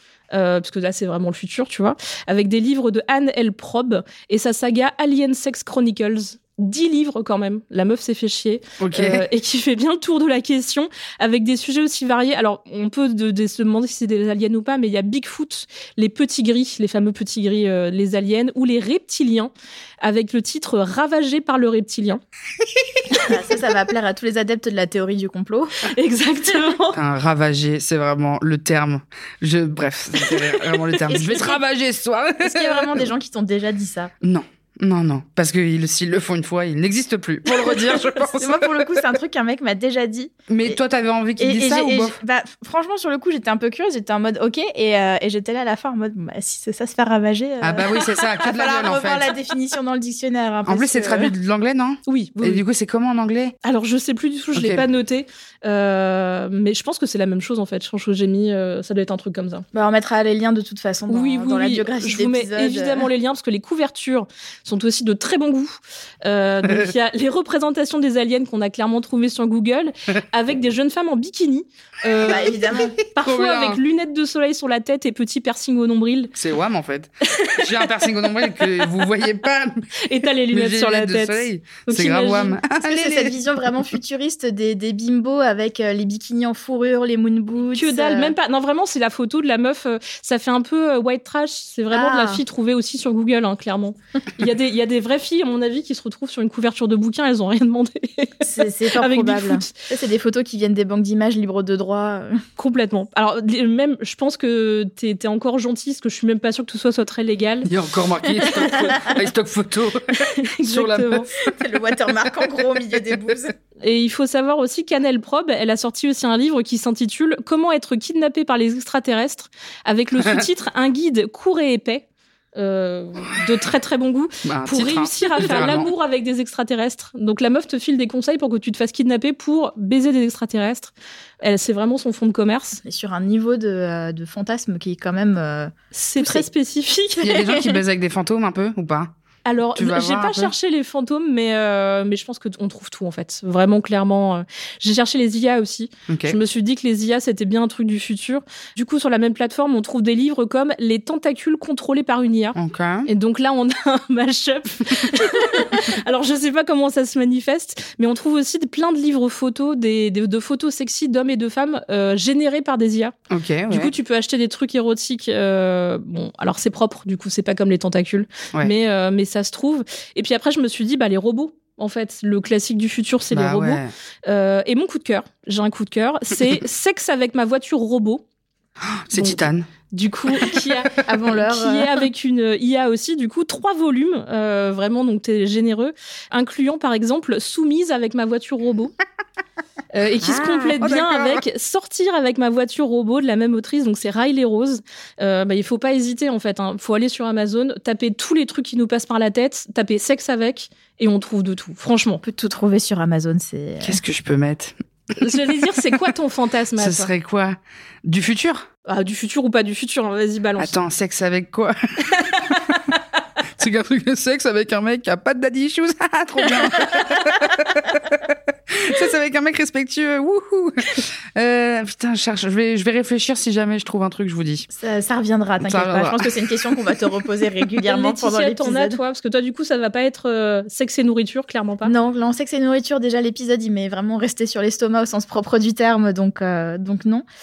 Euh, parce que là, c'est vraiment le futur, tu vois. Avec des livres de Anne L. Probe et sa saga Alien Sex Chronicles. 10 livres quand même, la meuf s'est fait chier, Ok. euh, et qui fait bien le tour de la question, avec des sujets aussi variés. Alors, on peut de- de se demander si c'est des aliens ou pas, mais il y a Bigfoot, les petits gris, les fameux petits gris, euh, les aliens, ou les reptiliens, avec le titre Ravagé par le reptilien. Voilà, ça, ça va plaire à tous les adeptes de la théorie du complot. Exactement. Un ravagé, c'est vraiment le terme. Je, bref, c'est vraiment le terme. Est-ce Je vais que- te ravager ce soir. Est-ce qu'il y a vraiment des gens qui t'ont déjà dit ça Non, non, non. Parce que ils- s'ils le font une fois, ils n'existent plus. Pour le redire, je pense. C'est- Moi, pour le coup, c'est un truc qu'un mec m'a déjà dit. Mais toi, t'avais envie qu'il dise ça j'ai- ou j'ai- bof bah, Franchement, sur le coup, j'étais un peu curieuse. J'étais en mode OK. Et, euh, et j'étais là à la fin en mode bah, si c'est ça se faire ravager. euh, Ah bah oui, c'est ça, que va de la falloir gueule en revoir la fait. définition dans le dictionnaire. hein, En parce plus, c'est que- traduit de l'anglais, non Oui. oui, Et oui. du coup, c'est comment en anglais Alors je sais plus du tout, je Ok. l'ai pas noté, Euh, mais je pense que c'est la même chose en fait. Je pense que j'ai mis, euh, ça doit être un truc comme ça. Bah, on mettra les liens de toute façon dans, oui, oui, dans la oui. biographie Je vous mets d'épisode. évidemment les liens parce que les couvertures sont aussi de très bon goût. Euh, donc il y a les représentations des aliens qu'on a clairement trouvées sur Google avec des jeunes femmes en bikini, euh, Bah, évidemment. Trop parfois bien. avec lunettes de soleil sur la tête et petits piercings au nombril. C'est WAM en fait. J'ai un piercing au nombril que vous voyez pas. Et t'as les mais lunettes j'ai sur la de tête. soleil. Donc, C'est grave t'imagines- WAM. Parce que c'est cette vision vraiment futuriste des, des bimbos avec euh, les bikinis en fourrure, les moon boots. Que dalle, euh, même pas. Non, vraiment, c'est la photo de la meuf. euh, ça fait un peu euh, white trash. C'est vraiment de la Ah. fille trouvée aussi sur Google, hein, clairement. Il y, a des, il y a des vraies filles, à mon avis, qui se retrouvent sur une couverture de bouquin. Elles ont rien demandé. C'est c'est fort Avec probable. Bigfoot. Ça, c'est des photos qui viennent des banques d'images libres de droit. Complètement. Alors, les- même, je pense que t'es t'es encore gentille, parce que je suis même pas sûre que tout soit, soit très légal. Il y a encore marqué stock, pho- Ah, stock photo sur la Exactement. meuf. C'est le watermark en gros au milieu des boobs. Et il faut savoir aussi qu'Annelle Probe, elle a sorti aussi un livre qui s'intitule Comment être kidnappé par les extraterrestres, avec le sous-titre Un guide court et épais, euh, de très très bon goût. Bah, un pour titre, hein, réussir à faire littéralement. l'amour avec des extraterrestres. Donc la meuf te file des conseils pour que tu te fasses kidnapper pour baiser des extraterrestres. Elle, c'est vraiment son fond de commerce. Et sur un niveau de, euh, de fantasme qui est quand même. euh, C'est très spécifique. Il y a des gens qui baisent avec des fantômes un peu ou pas Alors, Tu vas j'ai voir un pas peu. cherché les fantômes, mais euh, mais je pense que t- on trouve tout en fait. Vraiment clairement, euh. j'ai cherché les IA aussi. Ok. Je me suis dit que les IA c'était bien un truc du futur. Du coup, sur la même plateforme, on trouve des livres comme Les tentacules contrôlés par une IA. Ok. Et donc là, on a un mash-up. Alors, je sais pas comment ça se manifeste, mais on trouve aussi de- plein de livres photos, des, des- de photos sexy d'hommes et de femmes euh, générées par des IA. Ok. Ouais. Du coup, tu peux acheter des trucs érotiques. euh, bon, alors c'est propre, du coup, c'est pas comme les tentacules, Ouais. mais, euh, mais ça se trouve. Et puis après, je me suis dit, bah, les robots. En fait, le classique du futur, c'est les Bah robots. ouais. Euh, et mon coup de cœur, j'ai un coup de cœur, c'est Sexe avec ma voiture robot C'est Bon. Titane. du coup, qui, a- Avant l'heure, qui euh. est avec une euh, IA aussi, du coup, trois volumes, euh, vraiment, donc t'es généreux, incluant par exemple Soumise avec ma voiture robot. Euh, et qui se Ah, complète oh, bien d'accord. avec sortir avec ma voiture robot de la même autrice, donc c'est Riley Rose. Euh, bah, il faut pas hésiter en fait, hein. faut aller sur Amazon, taper tous les trucs qui nous passent par la tête, taper sexe avec, et on trouve de tout. Franchement, On peut tout trouver sur Amazon. C'est. Qu'est-ce que je peux mettre j'allais dire, c'est quoi ton fantasme à Ce toi serait quoi Du futur Ah, Du futur ou pas du futur hein, Vas-y balance. Attends, sexe avec quoi C'est qu'un truc de sexe avec un mec qui a pas de daddy issues. Ah, Trop bien. sexe avec un mec respectueux. Wouhou. Euh, putain, je cherche. Je vais, je vais réfléchir si jamais je trouve un truc, je vous dis. Ça, ça reviendra, t'inquiète pas. reviendra. Je pense que c'est une question qu'on va te reposer régulièrement pendant Laetitia, t'en as l'épisode. toi Parce que toi, du coup, ça va pas être euh, sexe et nourriture, clairement pas. Non, là on sait que c'est nourriture. Déjà l'épisode, il m'est vraiment resté sur l'estomac au sens propre du terme, donc euh, donc non.